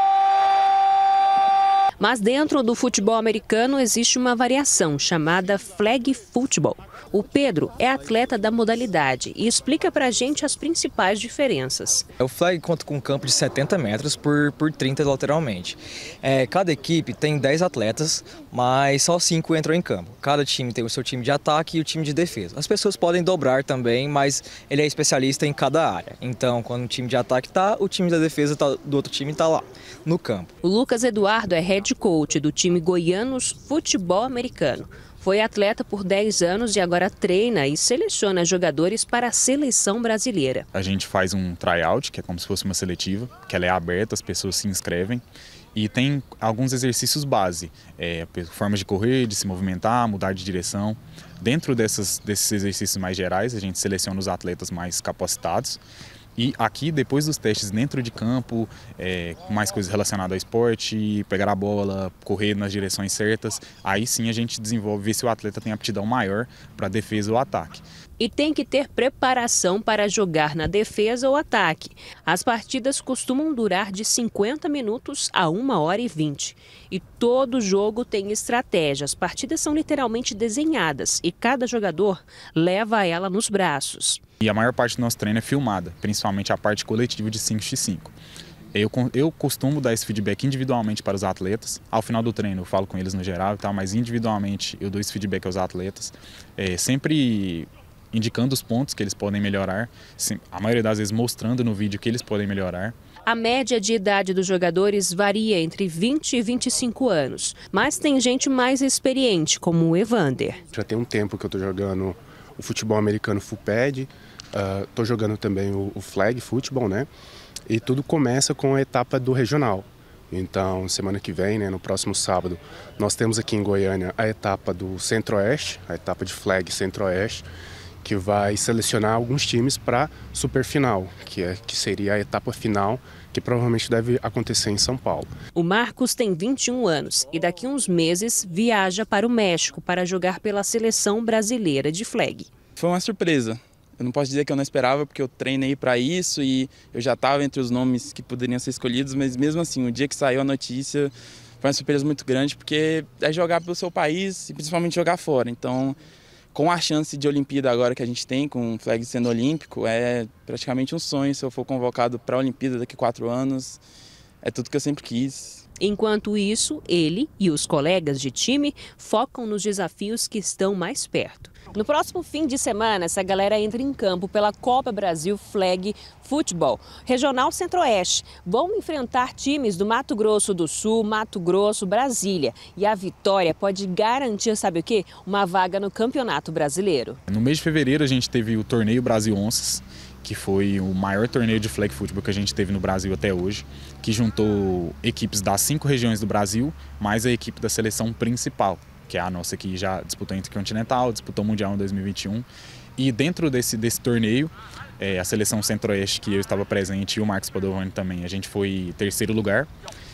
Mas dentro do futebol americano existe uma variação chamada flag football. O Pedro é atleta da modalidade e explica pra gente as principais diferenças. O flag conta com um campo de 70 metros por, por 30 lateralmente. É, cada equipe tem 10 atletas, mas só 5 entram em campo. Cada time tem o seu time de ataque e o time de defesa. As pessoas podem dobrar também, mas ele é especialista em cada área. Então, quando o time de ataque está, o time da defesa tá, do outro time está lá, no campo. O Lucas Eduardo é coach do time Goianos Futebol Americano. Foi atleta por 10 anos e agora treina e seleciona jogadores para a seleção brasileira. A gente faz um tryout, que é como se fosse uma seletiva, que ela é aberta, as pessoas se inscrevem. E tem alguns exercícios base, é, formas de correr, de se movimentar, mudar de direção. Dentro dessas, desses exercícios mais gerais, a gente seleciona os atletas mais capacitados e aqui, depois dos testes dentro de campo, é, mais coisas relacionadas ao esporte, pegar a bola, correr nas direções certas, aí sim a gente desenvolve, ver se o atleta tem aptidão maior para defesa ou ataque e tem que ter preparação para jogar na defesa ou ataque. As partidas costumam durar de 50 minutos a 1 hora e 20. E todo jogo tem estratégia. As partidas são literalmente desenhadas e cada jogador leva ela nos braços. E a maior parte do nosso treino é filmada, principalmente a parte coletiva de 5x5. Eu, eu costumo dar esse feedback individualmente para os atletas. Ao final do treino eu falo com eles no geral e tal, mas individualmente eu dou esse feedback aos atletas. É, sempre indicando os pontos que eles podem melhorar, a maioria das vezes mostrando no vídeo que eles podem melhorar. A média de idade dos jogadores varia entre 20 e 25 anos, mas tem gente mais experiente, como o Evander. Já tem um tempo que eu estou jogando o futebol americano full pad, estou uh, jogando também o, o flag futebol, né? E tudo começa com a etapa do regional. Então, semana que vem, né, no próximo sábado, nós temos aqui em Goiânia a etapa do Centro-Oeste, a etapa de flag Centro-Oeste que vai selecionar alguns times para superfinal, que é que seria a etapa final que provavelmente deve acontecer em São Paulo. O Marcos tem 21 anos e daqui uns meses viaja para o México para jogar pela seleção brasileira de flag. Foi uma surpresa. Eu não posso dizer que eu não esperava, porque eu treinei para isso e eu já estava entre os nomes que poderiam ser escolhidos, mas mesmo assim, o dia que saiu a notícia, foi uma surpresa muito grande, porque é jogar pelo seu país e principalmente jogar fora. Então, com a chance de Olimpíada agora que a gente tem, com o flag sendo olímpico, é praticamente um sonho se eu for convocado para a Olimpíada daqui a quatro anos. É tudo que eu sempre quis. Enquanto isso, ele e os colegas de time focam nos desafios que estão mais perto. No próximo fim de semana, essa galera entra em campo pela Copa Brasil Flag Futebol. Regional Centro-Oeste vão enfrentar times do Mato Grosso do Sul, Mato Grosso, Brasília. E a vitória pode garantir, sabe o quê? Uma vaga no Campeonato Brasileiro. No mês de fevereiro a gente teve o Torneio Brasil Onças, que foi o maior torneio de flag football que a gente teve no Brasil até hoje, que juntou equipes das cinco regiões do Brasil, mais a equipe da seleção principal, que é a nossa que já disputou Intercontinental, disputou Mundial em 2021. E dentro desse, desse torneio, é, a seleção Centro-Oeste, que eu estava presente, e o Marcos Padovani também, a gente foi terceiro lugar.